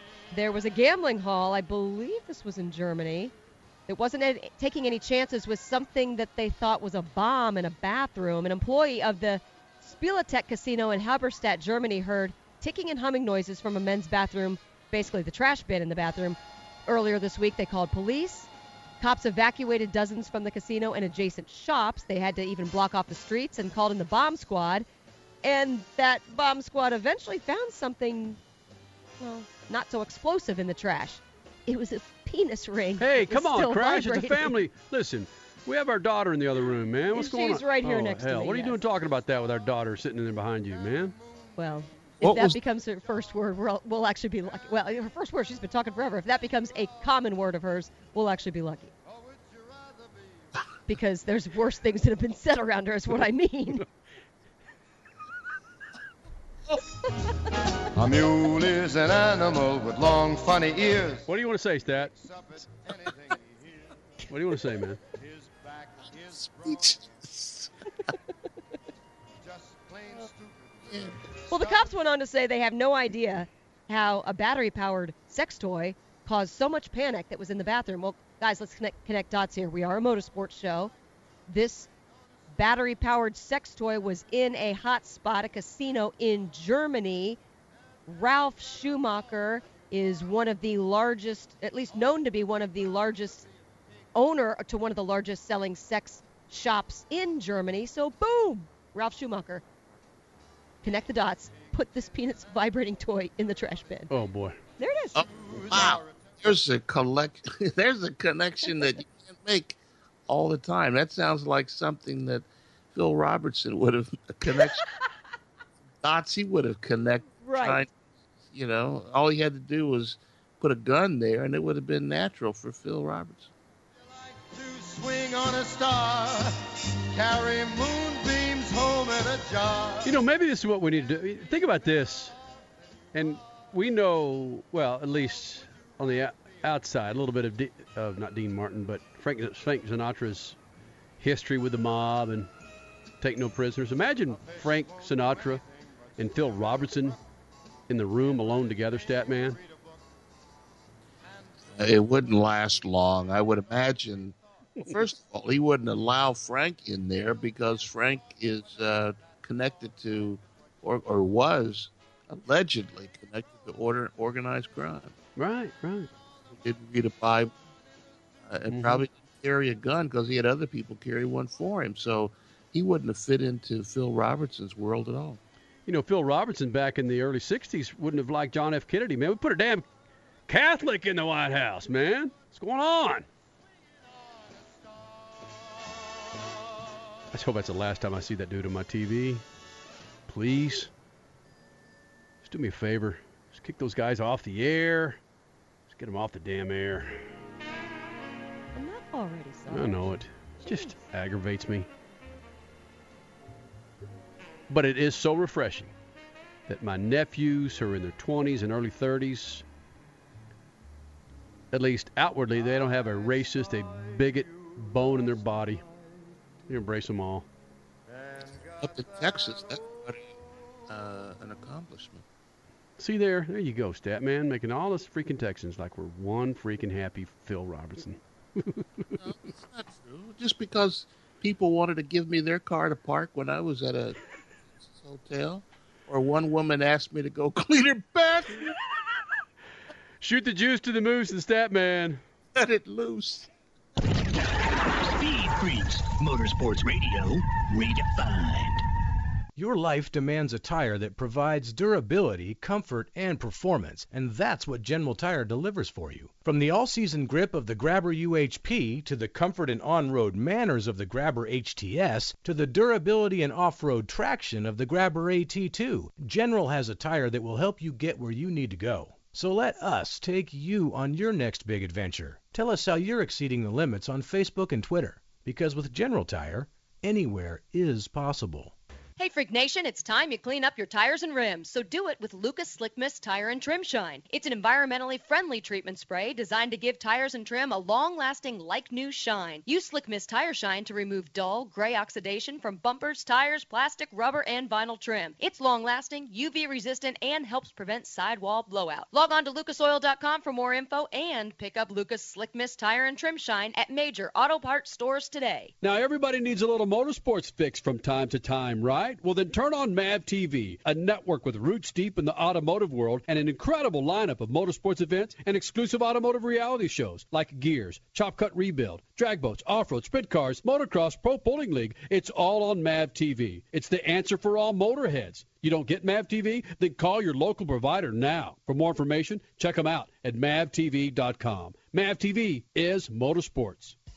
There was a gambling hall, I believe this was in Germany. It wasn't taking any chances with something that they thought was a bomb in a bathroom. An employee of the Spielothek Casino in Halberstadt, Germany, heard ticking and humming noises from a men's bathroom, basically the trash bin in the bathroom. Earlier this week, they called police. Cops evacuated dozens from the casino and adjacent shops. They had to even block off the streets and called in the bomb squad. And that bomb squad eventually found something, well, not so explosive in the trash. It was a penis ring. Hey, come on, Crash. It's a family. Listen, we have our daughter in the other room, man. What's going on? She's right here oh, next to hell. me, What are you yes. doing talking about that with our daughter sitting in there behind you, man? Well, if What that was- becomes her first word, we'll, we'll actually be lucky. Well, her first word, she's been talking forever. If that becomes a common word of hers, we'll actually be lucky. Because there's worse things that have been said around her, is what I mean. A mule is an animal with long, funny ears. What do you want to say, Stat? What do you want to say, man? Well, the cops went on to say they have no idea how a battery powered sex toy caused so much panic that was in the bathroom. Well, guys, let's connect, connect dots here. We are a motorsports show. This battery powered sex toy was in a hot spot, a casino in Germany. Ralf Schumacher is one of the largest, at least known to be one of the largest owner to one of the largest selling sex shops in Germany. So, boom, Ralf Schumacher connect the dots, put this Peanuts vibrating toy in the trash bin. Oh boy. There it is. Oh, wow. There's a collect. There's a connection that you can't make all the time. That sounds like something that Phil Robertson would have a connection. dots he would have connected. Right. You know, all he had to do was put a gun there, and it would have been natural for Phil Robertson. Swing on a star, carry moonbeams You know, maybe this is what we need to do. Think about this, and we know, well, at least on the outside, a little bit of, D, of not Dean Martin, but Frank, Frank Sinatra's history with the mob and take no prisoners. Imagine Frank Sinatra and Phil Robertson in the room alone together, stat man. It wouldn't last long, I would imagine. First of all, he wouldn't allow Frank in there because Frank is uh, connected to, or, or was allegedly connected to order organized crime. Right, right. He didn't read a Bible, uh, and Mhm. probably didn't carry a gun because he had other people carry one for him. So he wouldn't have fit into Phil Robertson's world at all. You know, Phil Robertson back in the early 60s wouldn't have liked John F. Kennedy, man. We put a damn Catholic in the White House, man. What's going on? Let's hope that's the last time I see that dude on my TV. Please. Just do me a favor. Just kick those guys off the air. Just get them off the damn air. Enough already. I know it. Just aggravates me. But it is so refreshing that my nephews who are in their 20s and early 30s, at least outwardly, they don't have a racist, a bigot bone in their body. You embrace them all. Up in Texas, that's pretty, uh, an accomplishment. See there, there you go, Statman, making all us freaking Texans like we're one freaking happy Phil Robertson. No, it's not true. Just because people wanted to give me their car to park when I was at a hotel, or one woman asked me to go clean her bathroom, Shoot the juice to the moose and Statman. let it loose. Motorsports Radio, redefined. Your life demands a tire that provides durability, comfort, and performance, and that's what General Tire delivers for you. From the all-season grip of the Grabber UHP to the comfort and on-road manners of the Grabber HTS to the durability and off-road traction of the Grabber AT2, General has a tire that will help you get where you need to go. So let us take you on your next big adventure. Tell us how you're exceeding the limits on Facebook and Twitter, because with General Tire, anywhere is possible. Hey, Freak Nation, it's time you clean up your tires and rims. So do it with Lucas Slick Mist Tire and Trim Shine. It's an environmentally friendly treatment spray designed to give tires and trim a long lasting, like new shine. Use Slick Mist Tire Shine to remove dull, gray oxidation from bumpers, tires, plastic, rubber, and vinyl trim. It's long lasting, UV resistant, and helps prevent sidewall blowout. Log on to lucasoil.com for more info and pick up Lucas Slick Mist Tire and Trim Shine at major auto parts stores today. Now, everybody needs a little motorsports fix from time to time, right? Well, then turn on MAV TV, a network with roots deep in the automotive world and an incredible lineup of motorsports events and exclusive automotive reality shows like Gears, Chop Cut Rebuild, Drag Boats, Off Road, Sprint Cars, Motocross, Pro Bowling League. It's all on MAV TV. It's the answer for all motorheads. You don't get MAV TV? Then call your local provider now. For more information, check them out at mavtv.com. MAV TV is motorsports.